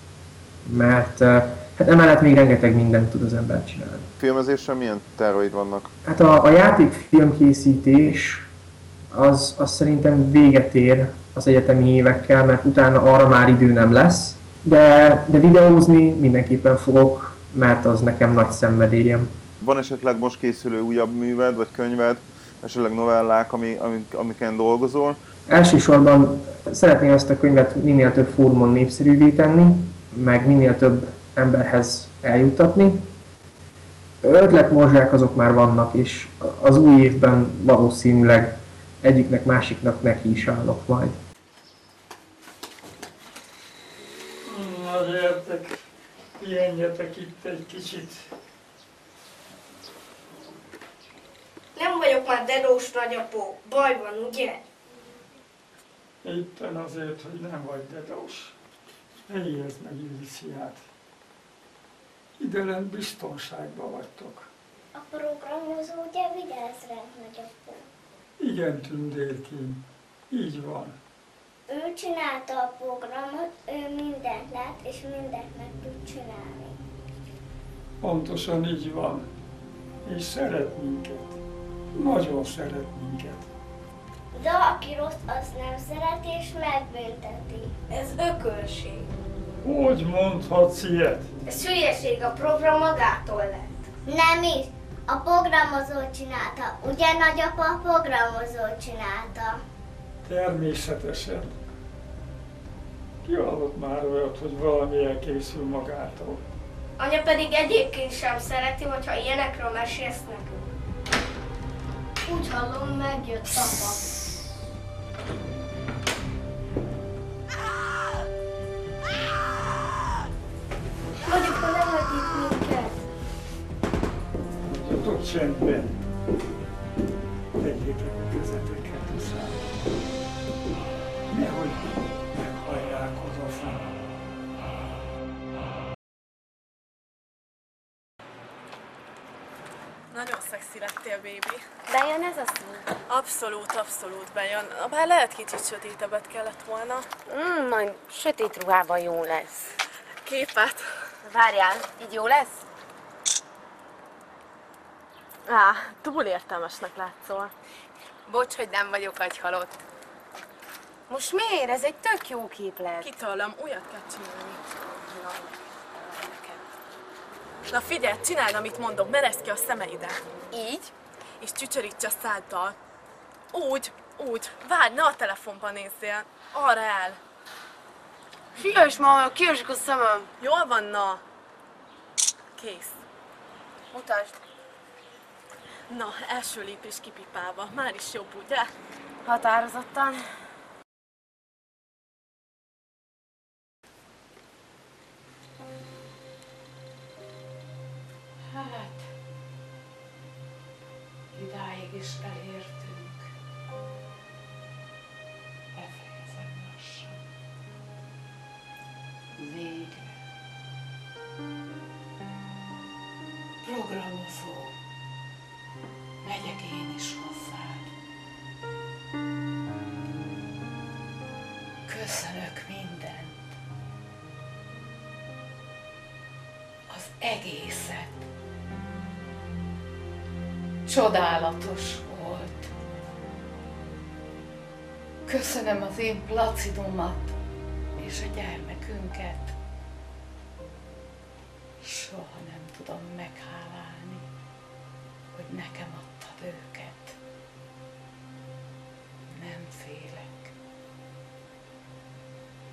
mert hát emellett még rengeteg mindent tud az ember csinálni. Filmezéssel milyen terveid vannak? Hát a, a játékfilmkészítés az, az szerintem véget ér az egyetemi évekkel, mert utána arra már idő nem lesz. De, de videózni mindenképpen fogok, mert az nekem nagy szenvedélyem. Van esetleg most készülő újabb műved, vagy könyved, esetleg novellák, ami, amik, amiken dolgozol? Elsősorban szeretném ezt a könyvet minél több fórumon népszerűvé tenni, meg minél több emberhez eljutatni. Ötletmorzsák azok már vannak, és az új évben valószínűleg egyiknek másiknak neki is állok majd. Na gyertek, pihenjetek itt egy kicsit. Nem vagyok már dedós nagyapó, baj van, ugye? Éppen azért, hogy nem vagy dedós. Helyezd meg Iliciát. Ide lent biztonságban vagytok. A programozó ugye vigyáz rá, nagyapó. Igen, tündérkém, így van. Ő csinálta a programot, ő mindent lát, és mindent meg tud csinálni. Pontosan így van. És szeret minket. Nagyon szeret minket. De aki rossz, az nem szeret és megbünteti. Ez ökölség. Hogy mondhatsz ilyet? Ez hülyeség, a program magától lett. Nem is. A programozó csinálta. Ugye nagyapa a programozó csinálta? Természetesen. Ki hallott már olyat, hogy valami elkészül magától? Anya pedig egyébként sem szereti, hogyha ilyenekről mesélsz nekünk. Úgy hallom, megjött apa. Csendben. Tegyétek a kezeteket a számba. Nehogy meghallják odafent. Nagyon szexi lettél, baby. Bejön ez a szín? Abszolút, abszolút bejön. Bár lehet kicsit sötétebbet kellett volna. Mm, majd sötét ruhában jó lesz. Képet. Várjál, így jó lesz? Á, túl értelmesnek látszol. Bocs, hogy nem vagyok agyhalott. Most miért? Ez egy tök jó képlet. Kitőlem, újat kell csinálni. Na, figyelj, csináld, amit mondok, merezd ki a szemeidet. Így? És csücsöríts a száddal. Úgy, úgy. Várj, ne a telefonban nézzél. Arra el. Figyelj, már kiesik a szemem. Jól van, na. Kész. Mutasd. Na, első lépés kipipálva. Már is jobb, ugye? Határozottan. Hát, idáig is elértünk. Az egészet. Csodálatos volt. Köszönöm az én placidomat, és a gyermekünket. Soha nem tudom meghálálni, hogy nekem adtad őket. Nem félek.